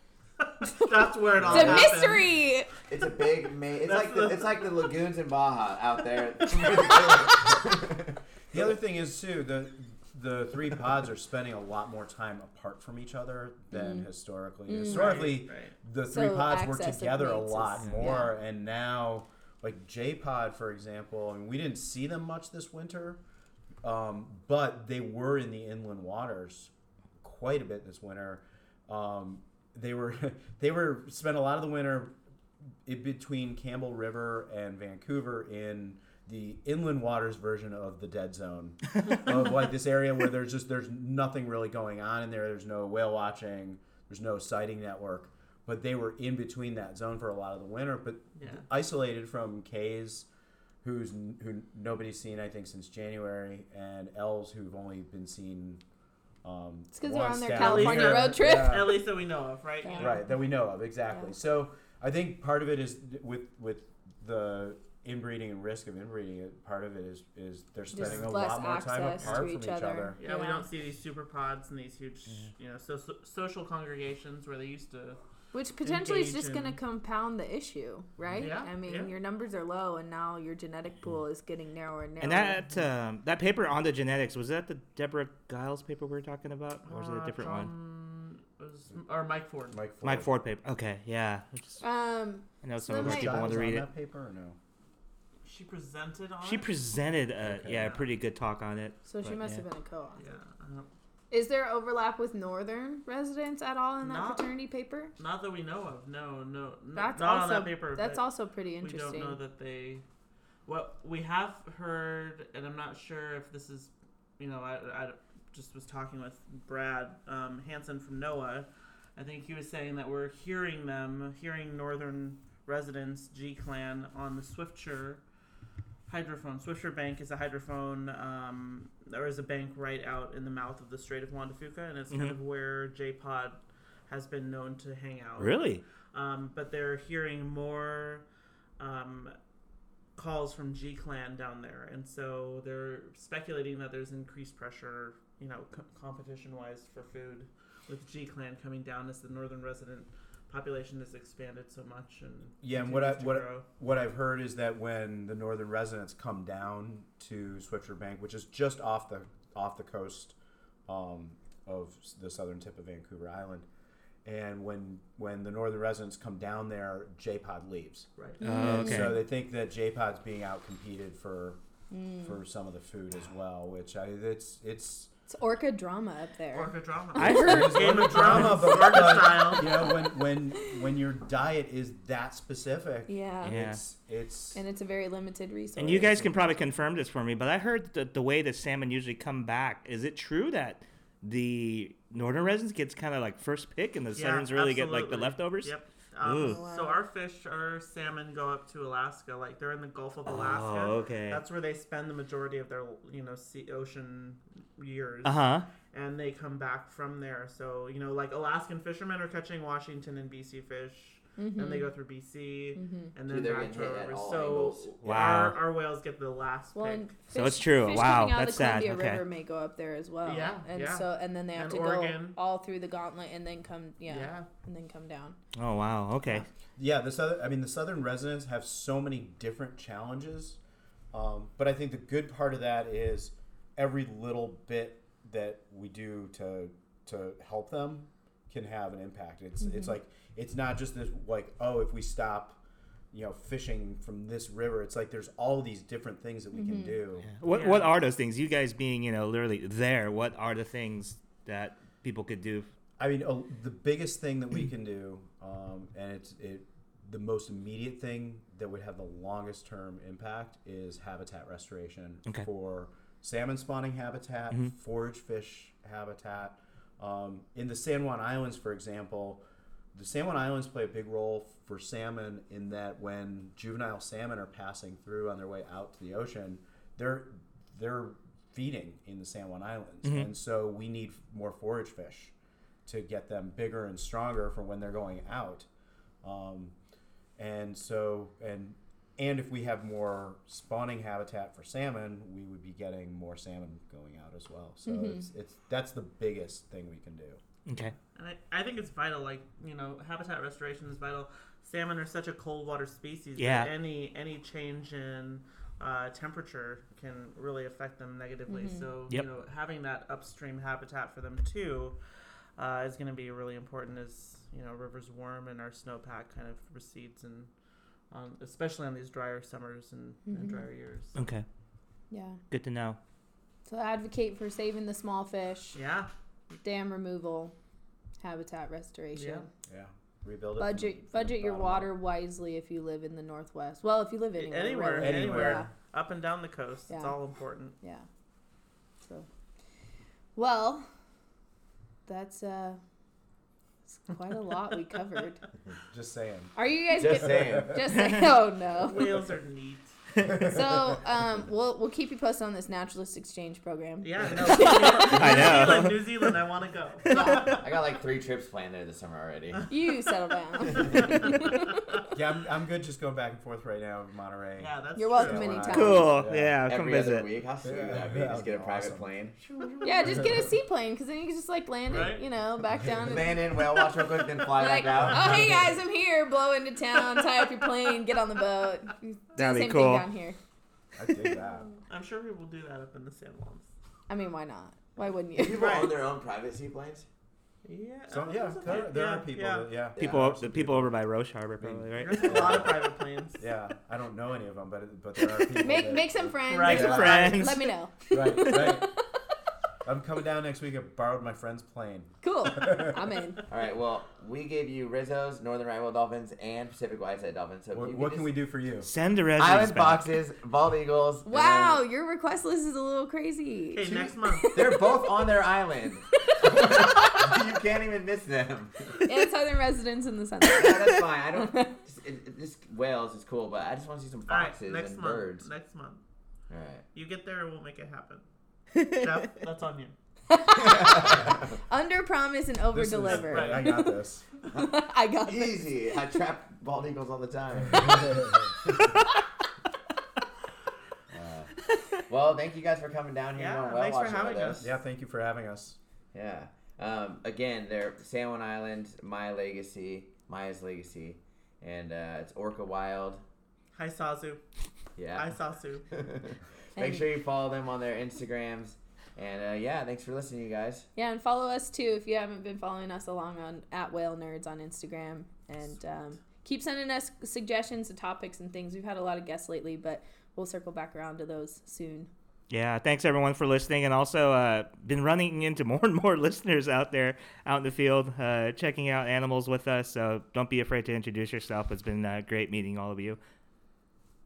That's where it all it's a happens. mystery. It's a big main. It's That's like the, the- it's like the lagoons in Baja out there. The other thing is too the the three pods are spending a lot more time apart from each other than historically. Historically, Right, right. the three So pods were access together a makes lot us- more, and now like J Pod, for example, and we didn't see them much this winter, um, but they were in the inland waters quite a bit this winter. Um, they were they were spent a lot of the winter in between Campbell River and Vancouver in the inland waters version of the dead zone of like this area where there's just there's nothing really going on in there there's no whale watching there's no sighting network but they were in between that zone for a lot of the winter but Yeah. isolated from K's who's who nobody's seen I think since January and L's who've only been seen um It's because they're on once their down- California Lisa. road trip. Yeah. At least that we know of, right? Yeah. You know? right that we know of exactly Yeah. so i think part of it is with with the inbreeding and risk of inbreeding it- part of it is is they're spending a less lot more time access apart to from each each other, other. Yeah, we Yeah. don't see these super pods and these huge, you know, so, so, social congregations where they used to. Which potentially is engage just going to in- compound the issue, right? Yeah, I mean, yeah. your numbers are low, and now your genetic pool is getting narrower and narrower. And that um, that paper on the genetics was that the Deborah Giles paper we were talking about, or was it a Uh, different one? John Was, or Mike Ford. mike ford, Mike Ford paper. Okay, yeah. I just- um, I know So some of those Mike- people want to read it. that paper or no She presented on. She it? presented a Okay. yeah a pretty good talk on it. so she But, must yeah. have been a co-author. Yeah. I don't- Is there overlap with northern residents at all in that Not- fraternity paper? Not that we know of. No, no. n- That's not also on that paper. that's but also pretty We interesting. don't know that they. What we have heard, and I'm not sure if this is, you know, I, I just was talking with Brad um, Hansen from NOAA. I think he was saying that we're hearing them, hearing northern residents, G Clan, on the Swiftsure hydrophone. Swiftsure Bank is a hydrophone, um, or is a bank right out in the mouth of the Strait of Juan de Fuca, and it's kind of where J Pod has been known to hang out Really? um, but they're hearing more um, calls from G Clan down there, and so they're speculating that there's increased pressure, you know, co- competition-wise for food, with G Clan coming down as the northern resident population has expanded so much, and yeah and what i continues to what grow. what i've heard is that when the northern residents come down to swifter bank which is just off the off the coast um, of s- the southern tip of vancouver island and when when the northern residents come down there j pod leaves right. Oh, And So okay. they think that J-Pod's being out competed for for some of the food as well, which I it's it's It's orca drama up there. Orca drama. I heard Game of drama, Thrones, but Orca but, style. you know when when when your diet is that specific, Yeah. Yeah. it's it's and it's a very limited resource. And you guys can probably confirm this for me, but I heard that the way that salmon usually come back, is it true that the northern residents gets kind of like first pick and the Yeah, southerns really get like the absolutely. leftovers? Yep. Um, Ooh. so our fish, our salmon, go up to Alaska. Like they're in the Gulf of Alaska. Oh, okay. That's where they spend the majority of their, you know, sea ocean years, Uh huh. and they come back from there. So you know, like Alaskan fishermen are catching Washington and BC fish, and they go through BC, and then Dude, they're back getting to our hit at rivers. all So angles. Wow. our, our whales get the last Well, and pick. fish, So it's true. Fish Wow, coming out that's of the sad. Columbia Okay. River may go up there as well. Yeah, And yeah. so and then they have And to Oregon. go all through the gauntlet and then come yeah, Yeah. and then come down. Oh wow. Okay. yeah the southern I mean the southern residents have so many different challenges, um, but I think the good part of that is every little bit that we do to to help them can have an impact. It's it's like it's not just this like oh if we stop you know fishing from this river it's like there's all these different things that we can do. What Yeah. What are those things? You guys being you know literally there. What are the things that people could do? I mean, uh, the biggest thing that we can do, um, and it's it, the most immediate thing that would have the longest term impact is habitat restoration Okay. for salmon spawning habitat, forage fish habitat. Um, in the San Juan Islands, for example, the San Juan Islands play a big role for salmon in that when juvenile salmon are passing through on their way out to the ocean, they're they're feeding in the San Juan Islands, and so we need more forage fish to get them bigger and stronger for when they're going out. Um, and so and and if we have more spawning habitat for salmon, we would be getting more salmon going out as well. So it's, it's that's the biggest thing we can do. Okay. And I, I think it's vital, like, you know, habitat restoration is vital. Salmon are such a cold water species. that Yeah. Any any change in uh, temperature can really affect them negatively. So, Yep. you know, having that upstream habitat for them too uh, is going to be really important as, you know, rivers warm and our snowpack kind of recedes and on, especially on these drier summers and, and drier years. Okay. Yeah. Good to know. So advocate for saving the small fish, Yeah. dam removal, habitat restoration. Yeah, rebuild it. from- from the Budget budget your bottom up. water wisely if you live in the northwest. Well, if you live anywhere. Anywhere, really. anywhere. Yeah. Up and down the coast. It's Yeah. all important. Yeah. So, well, that's uh, it's quite a lot we covered. Just saying. Are you guys Just get- saying. Just saying. Oh no. Whales are neat. So, um, we'll we'll keep you posted on this naturalist exchange program. Yeah, no. New Zealand, I know. New Zealand, I want to go. I got like three trips planned there this summer already. You settle down. Yeah, I'm, I'm good just going back and forth right now in Monterey. Yeah, that's You're true. welcome Yeah. anytime. Cool. Yeah. Yeah. come Every visit. other week, how sweet would Yeah, that be? that Just would get a be private awesome. plane, Yeah, just get a seaplane because then you can just like land Right? it, you know, back down. And, land in whale watch real quick, then fly like, back out. oh hey guys, I'm here. Blow into town, tie up your plane, get on the boat. Do the That'd be same cool. thing down here. I dig that. I'm sure we will do that up in the San Juans. I mean, why not? Why wouldn't you? People own their own private seaplanes. Yeah. So uh, yeah, there's a there, bit- there yeah, are people. Yeah. That, yeah, People, yeah, the people over by Roche Harbor, mean, probably right. There's a lot of private planes. Yeah, I don't know any of them, but but there are people. Make that- make some friends. Right. Make some Yeah. friends. Let me know. Right, right. I'm coming down next week. I borrowed my friend's plane. Cool. I'm in. All right, well, we gave you Rizzo's, Northern Right Whale Dolphins, and Pacific Whiteside Dolphins. So if What, you what could can we just- do for you? Send the resumes Island back. boxes, bald eagles. and Wow, your request list is a little crazy. Okay, next month. then- They're both on their island. you can't even miss them. And southern residents in the sunset. No, that's fine. I don't. Just, it, it- this whales is cool, but I just want to see some All right, foxes next and month. birds. Next month. All right. You get there, we'll make it happen. Jeff, that's on you. Under promise and over This is- deliver. I got this. I got this. Easy. I trap bald eagles all the time. Uh, well, thank you guys for coming down here. and Yeah, going whale thanks for watching having with us. yeah, thank you for having us. Yeah. Um, again, they're San Juan Island, My Legacy, Maya's Legacy, and uh, it's Orca Wild. Hi, Sazu. Hi, Yeah. Sasu. Make sure you follow them on their Instagrams. And uh, yeah, thanks for listening, you guys. Yeah, and follow us too if you haven't been following us along on at Whale Nerds on Instagram. And um, keep sending us suggestions and topics and things. We've had a lot of guests lately, but we'll circle back around to those soon. Yeah, thanks everyone for listening, and also uh, been running into more and more listeners out there, out in the field, uh, checking out animals with us. So don't be afraid to introduce yourself. It's been uh, great meeting all of you.